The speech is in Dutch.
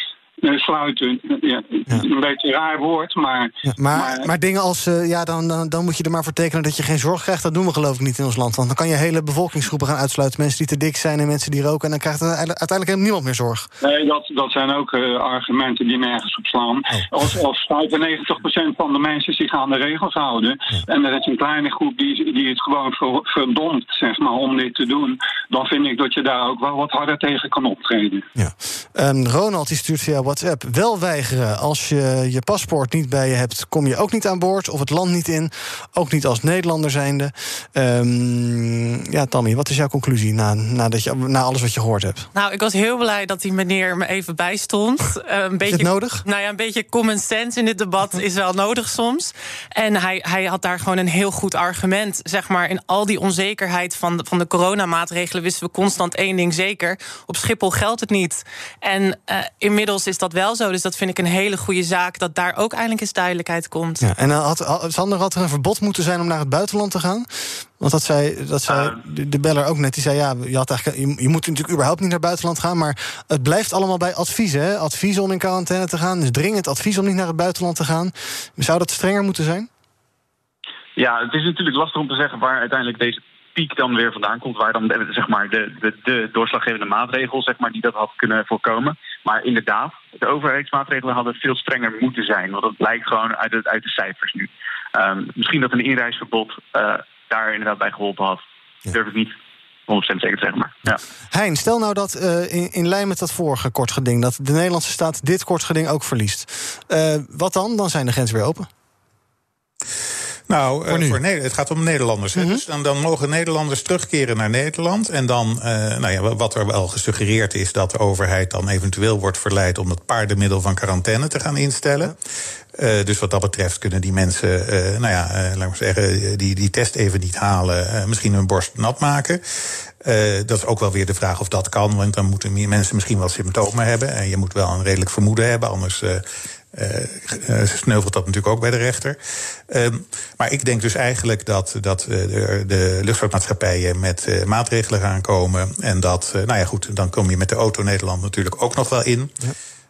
sluiten. Ja, Een beetje raar woord, maar... Ja, maar, maar, maar, dingen als, uh, ja, dan, dan, dan moet je er maar voor tekenen dat je geen zorg krijgt. Dat doen we geloof ik niet in ons land. Want dan kan je hele bevolkingsgroepen gaan uitsluiten. Mensen die te dik zijn en mensen die roken. En dan krijgt uiteindelijk helemaal niemand meer zorg. Nee, dat, dat zijn ook uh, argumenten die nergens op slaan. Oh. Als, als 95% van de mensen zich aan de regels houden... En er is een kleine groep die, die het gewoon ver, verdomd, zeg maar, om dit te doen... dan vind ik dat je daar ook wel wat harder tegen kan optreden. Ja. Um, Ronald die stuurt via WhatsApp wel weigeren. Als je je paspoort niet bij je hebt, kom je ook niet aan boord. Of het land niet in. Ook niet als Nederlander zijnde. Um, ja, Tammy, wat is jouw conclusie na, nadat je, na alles wat je gehoord hebt? Nou, ik was heel blij dat die meneer me even bijstond. Uh, een beetje, is het nodig? Nou ja, een beetje common sense in dit debat is wel nodig soms. En hij, hij had daar gewoon een heel goed argument. Zeg maar, in al die onzekerheid van de, van de coronamaatregelen wisten we constant één ding zeker. Op Schiphol geldt het niet. En uh, inmiddels is dat wel zo. Dus dat vind ik een hele goede zaak. Dat daar ook eindelijk eens duidelijkheid komt. Ja, en had, had, Sander, had er een verbod moeten zijn om naar het buitenland te gaan? Want dat zei, dat zei uh, de, de, beller ook net. Die zei, ja, je, had eigenlijk, je, je, moet natuurlijk überhaupt niet naar het buitenland gaan... maar het blijft allemaal bij adviezen. Hè? Advies om in quarantaine te gaan. Dus dringend advies om niet naar het buitenland te gaan. Zou dat strenger moeten zijn? Ja, het is natuurlijk lastig om te zeggen waar uiteindelijk deze piek dan weer vandaan komt, waar dan zeg maar, de, de, de doorslaggevende maatregel zeg maar, die dat had kunnen voorkomen. Maar inderdaad, de overheidsmaatregelen hadden veel strenger moeten zijn. Want dat blijkt gewoon uit, het, uit de cijfers nu. Um, misschien dat een inreisverbod uh, daar inderdaad bij geholpen had. Durf ik niet 100% zeker zeggen. Maar, ja. Hein, stel nou dat uh, in, in, lijn met dat vorige kortgeding... dat de Nederlandse staat dit kortgeding ook verliest. Uh, wat dan? Dan zijn de grenzen weer open. Nou, voor, uh, voor het gaat om Nederlanders. Mm -hmm. Dus dan, dan, mogen Nederlanders terugkeren naar Nederland. En dan, uh, nou ja, wat er wel gesuggereerd is, dat de overheid dan eventueel wordt verleid om het paardenmiddel van quarantaine te gaan instellen. Uh, dus wat dat betreft kunnen die mensen, nou ja, laten we zeggen, die, die test even niet halen, misschien hun borst nat maken. dat is ook wel weer de vraag of dat kan, want dan moeten mensen misschien wel symptomen hebben. En je moet wel een redelijk vermoeden hebben, anders uh, sneuvelt dat natuurlijk ook bij de rechter. Uh, maar ik denk dus eigenlijk dat, dat de, de luchtvaartmaatschappijen met maatregelen gaan komen. En dat, nou ja, goed, dan kom je met de auto Nederland natuurlijk ook nog wel in. Ja.